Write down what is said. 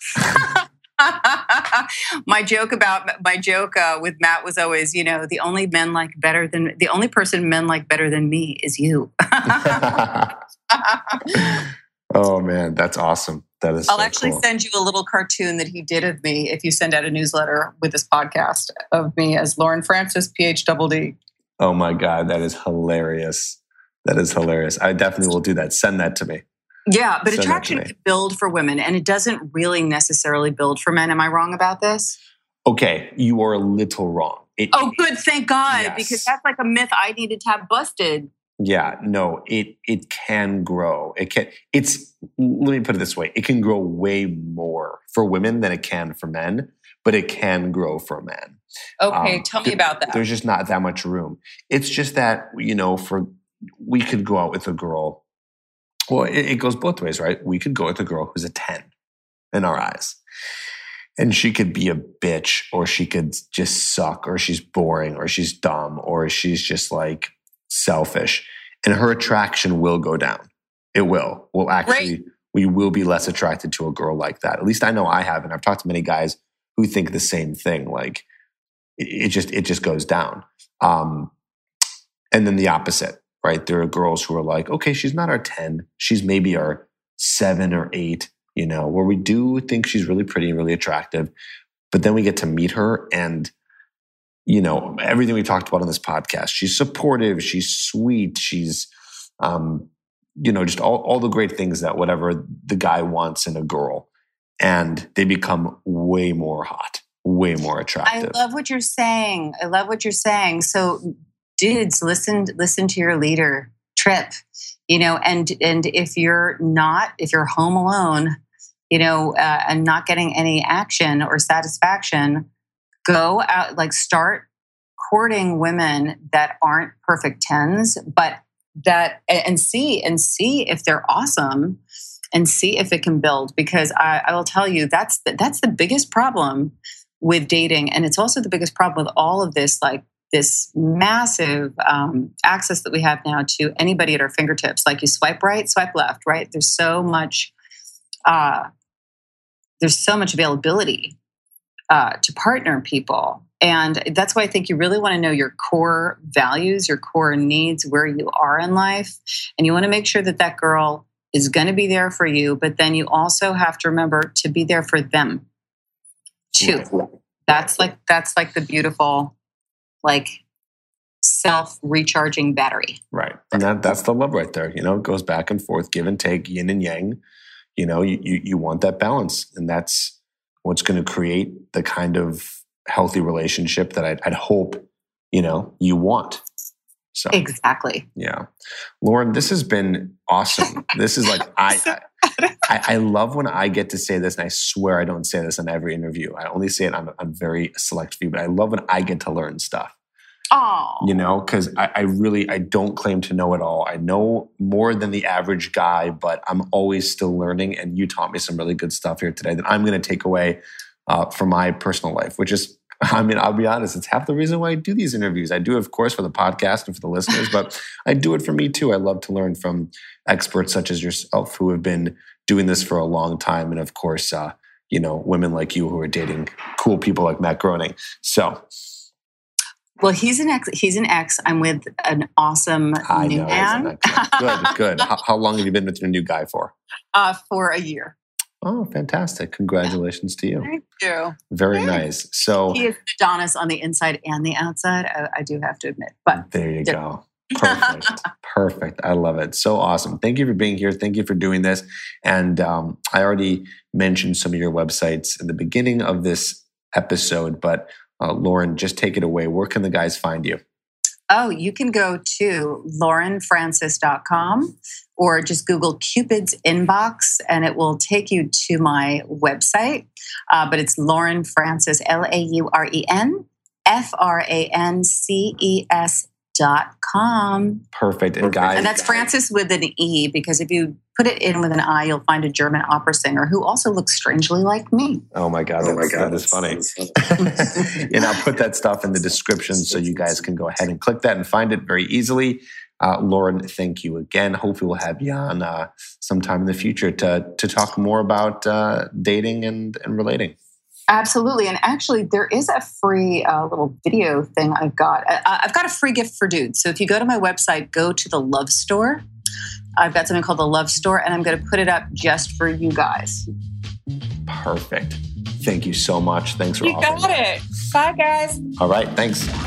my joke about my joke uh, with Matt was always, you know, the only men like better than the only person men like better than me is you. oh man, that's awesome. That is. I'll so actually cool. send you a little cartoon that he did of me if you send out a newsletter with this podcast of me as Lauren Frances, PH double D. Oh my god, that is hilarious. That is hilarious. I definitely will do that. Send that to me. Yeah, but Send attraction can build for women and it doesn't really necessarily build for men. Am I wrong about this? Okay, you are a little wrong. It, Oh, good. Thank God. Yes. Because that's like a myth I needed to have busted. Yeah, no, it it can grow. It can it's let me put it this way. It can grow way more for women than it can for men, but it can grow for men. Okay, Um, tell me th- about that. There's just not that much room. It's just that, you know, for we could go out with a girl. Well, it, it goes both ways, right? We could go with a girl who's a 10 in our eyes. And she could be a bitch, or she could just suck, or she's boring, or she's dumb, or she's just like selfish. And her attraction will go down. It will. Well, actually, we will be less attracted to a girl like that. At least I know I have. And I've talked to many guys who think the same thing. Like it, it just it just goes down. Um, and then the opposite, right? There are girls who are like, okay, she's not our 10. She's maybe our seven or eight, you know, where we do think she's really pretty and really attractive. But then we get to meet her and you know, everything we talked about on this podcast. She's supportive, she's sweet, she's um, you know, just all, all the great things that whatever the guy wants in a girl. And they become way more hot, way more attractive. I love what you're saying. I love what you're saying. So, dudes, listen, listen to your leader, Trip. You know, and and if you're not, if you're home alone, you know, uh, and not getting any action or satisfaction, go out, like start courting women that aren't perfect tens, but that and see and see if they're awesome and see if it can build because I, I will tell you that's the, that's the biggest problem with dating and it's also the biggest problem with all of this like this massive um, access that we have now to anybody at our fingertips. Like you swipe right swipe left right? There's so much uh, there's so much availability uh, to partner people and that's why i think you really want to know your core values your core needs where you are in life and you want to make sure that that girl is going to be there for you but then you also have to remember to be there for them too that's like that's like the beautiful like self recharging battery Right. And that, that's the love right there. You know, it goes back and forth, give and take, yin and yang. You know, you, you, you want that balance. And that's what's going to create the kind of healthy relationship that I'd, I'd hope, you know, you want. So, exactly yeah. Lauren, this has been awesome. this is like, I, I, I, love when I get to say this, and I swear I don't say this in every interview. I only say it on, on very select few, but I love when I get to learn stuff oh you know because I, I really i don't claim to know it all. I know more than the average guy but i'm always still learning and you taught me some really good stuff here today that i'm going to take away uh, for my personal life which is i mean i'll be honest it's half the reason why i do these interviews. I do of course for the podcast and for the listeners but i do it for me too. I love to learn from experts such as yourself who have been doing this for a long time and of course uh, you know women like you who are dating cool people like matt groening. So well he's an ex he's an ex i'm with an awesome I new know. man Good, good. How, how long have you been with your new guy for? uh, for a year Oh, fantastic. Congratulations to you. Thank you. Very Yeah. nice. So He is Adonis on the inside and the outside, I, I do have to admit. But there you Yeah. go. Perfect. Perfect. I love it. So awesome. Thank you for being here. Thank you for doing this. And um, I already mentioned some of your websites in the beginning of this episode, but uh, Lauren, just take it away. Where can the guys find you? Oh, you can go to laurenfrances.com or just Google Cupid's inbox and it will take you to my website. Uh, but it's Lauren Frances, L A U R E N F R A N C E S dot com. Perfect. And guys, And that's Frances with an E because if you put it in with an I, you'll find a German opera singer who also looks strangely like me. oh my God, Oh my God. that is funny. and I'll put that stuff in the description so you guys can go ahead and click that and find it very easily. Uh, Lauren, thank you again. Hopefully, we'll have you on uh, sometime in the future to to talk more about uh, dating and and relating. Absolutely. And actually, there is a free uh, little video thing I've got. I, I've got a free gift for dudes. So if you go to my website, go to the Love Store. I've got something called the Love Store, and I'm going to put it up just for you guys. Perfect. Thank you so much. Thanks for You got that. it. Bye, guys. All right. Thanks.